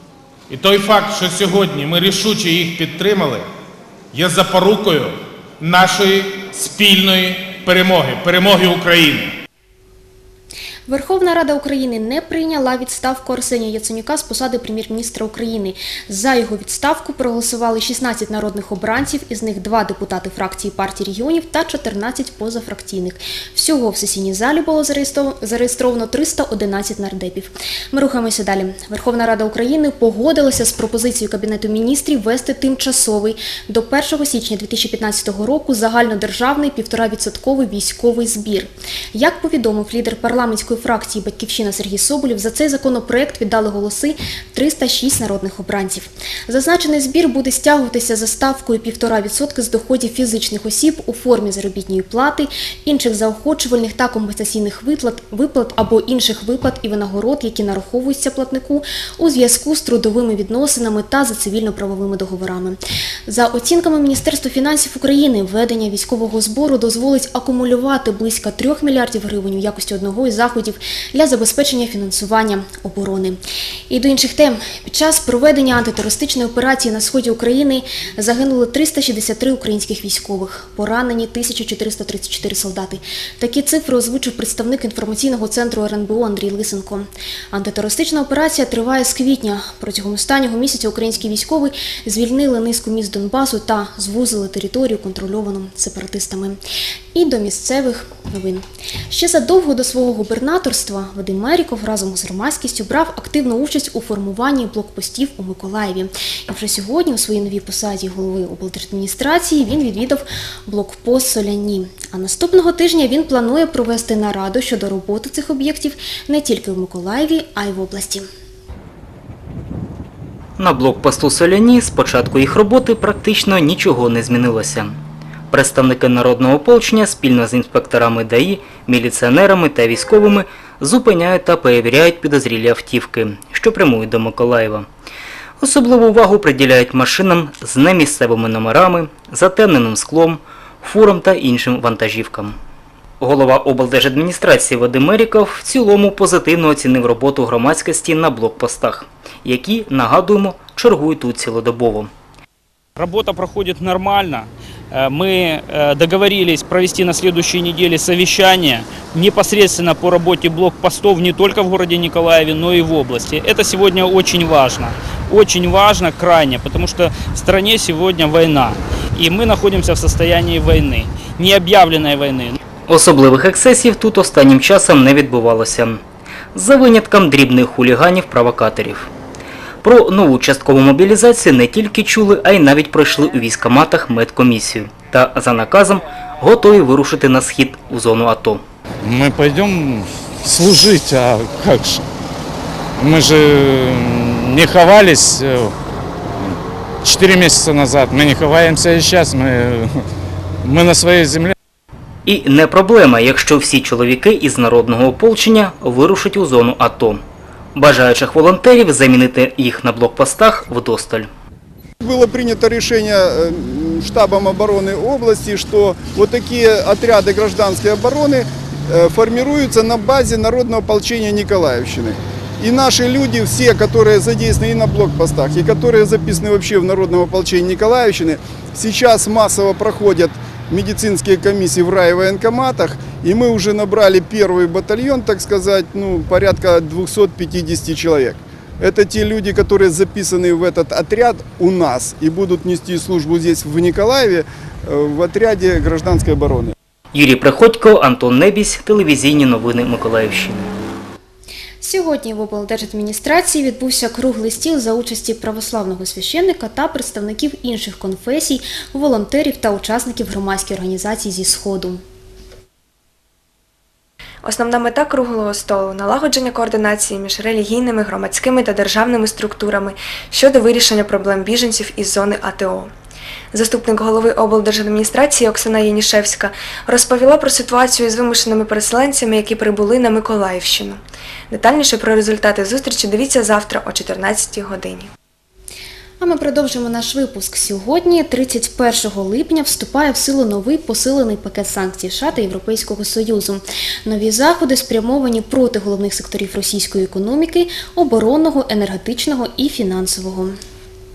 І той факт, що сьогодні ми рішуче їх підтримали, є запорукою нашої спільної перемоги, перемоги України. Верховна Рада України не прийняла відставку Арсенія Яценюка з посади прем'єр-міністра України. За його відставку проголосували 16 народних обранців, із них два депутати фракції партії регіонів та 14 позафракційних. Всього в сесійній залі було зареєстро- зареєстровано 311 нардепів. Ми рухаємося далі. Верховна Рада України погодилася з пропозицією Кабінету міністрів вести тимчасовий до 1 січня 2015 року загальнодержавний 1,5% військовий збір. Як повідомив лідер парламентської фракції Батьківщина Сергій Соболєв, за цей законопроект віддали голоси 306 народних обранців. Зазначений збір буде стягуватися за ставкою 1,5% з доходів фізичних осіб у формі заробітної плати, інших заохочувальних та компенсаційних виплат, виплат або інших виплат і винагород, які нараховуються платнику у зв'язку з трудовими відносинами та за цивільно-правовими договорами. За оцінками Міністерства фінансів України, введення військового збору дозволить акумулювати близько 3 мільярдів гривень у якості одного із заходів для забезпечення фінансування оборони. І до інших тем. Під час проведення антитерористичної операції на сході України загинули 363 українських військових, поранені 1434 солдати. Такі цифри озвучив представник інформаційного центру РНБО Андрій Лисенко. Антитерористична операція триває з квітня. Протягом останнього місяця українські військові звільнили низку міст Донбасу та звузили територію, контрольовану сепаратистами. І до місцевих новин. Ще задовго до свого губернаторства Вадим Меріков разом з громадськістю брав активну участь у формуванні блокпостів у Миколаєві. І вже сьогодні у своїй новій посаді голови облдержадміністрації він відвідав блокпост Соляні. А наступного тижня він планує провести нараду щодо роботи цих об'єктів не тільки в Миколаєві, а й в області. На блокпосту Соляні з початку їх роботи практично нічого не змінилося. Представники народного ополчення спільно з інспекторами ДАІ, міліціонерами та військовими зупиняють та перевіряють підозрілі автівки, що прямують до Миколаєва. Особливу увагу приділяють машинам з немісцевими номерами, затемненим склом, фурам та іншим вантажівкам. Голова облдержадміністрації Вадим Меріков в цілому позитивно оцінив роботу громадськості на блокпостах, які, нагадуємо, чергують тут цілодобово. Работа проходит нормально. Э, мы э, договорились провести на следующей неделе совещание непосредственно по работе блокпостов не только в городе Николаеве, но и в области. Это сегодня очень важно. Очень важно крайне, потому что в стране сегодня война. И мы находимся в состоянии войны, необъявленной войны. Особливих ексесів тут останнім часом не відбувалося. За винятком дрібних хуліганів-провокаторів. Про нову часткову мобілізацію не тільки чули, а й навіть пройшли у військоматах медкомісію. Та за наказом готові вирушити на схід у зону АТО. Ми підемо служити, а як ж? Ми ж не ховались е, 4 місяці назад. Ми не ховаємося і зараз. Ми, ми на своїй землі. І не проблема, якщо всі чоловіки із народного ополчення вирушать у зону АТО бажаючих волонтерів замінити їх на блокпостах вдосталь. було прийнято рішення е, штабом оборони області, що вот такие отряды оборони е, формуються на базі народного ополчения Ніколаївщини. І наші люди, всі, які задіяні на блокпостах, і которые записані в народном ополчении Ніколаївщини, зараз масово проходять медицинские комиссии в Рай военкоматах и мы уже набрали первый батальон, так сказать, ну, порядка 250 человек. Это те люди, которые записаны в этот отряд у нас и будут нести службу здесь, в Николаеве, э, в отряде гражданской обороны. Юрій Приходько, Антон Небісь, телевізійні новини Миколаївщини. Сьогодні в облдержадміністрації відбувся круглий стіл за участі православного священника та представників інших конфесій, волонтерів та учасників громадських організацій зі Сходу. Основна мета круглого столу налагодження координації між релігійними, громадськими та державними структурами щодо вирішення проблем біженців із зони АТО. Заступник голови облдержадміністрації Оксана Янішевська розповіла про ситуацію з вимушеними переселенцями, які прибули на Миколаївщину. Детальніше про результати зустрічі дивіться завтра о 14 годині. А ми продовжимо наш випуск. Сьогодні, 31 липня, вступає в силу новий посилений пакет санкцій США та Європейського Союзу. Нові заходи спрямовані проти головних секторів російської економіки, оборонного, енергетичного і фінансового.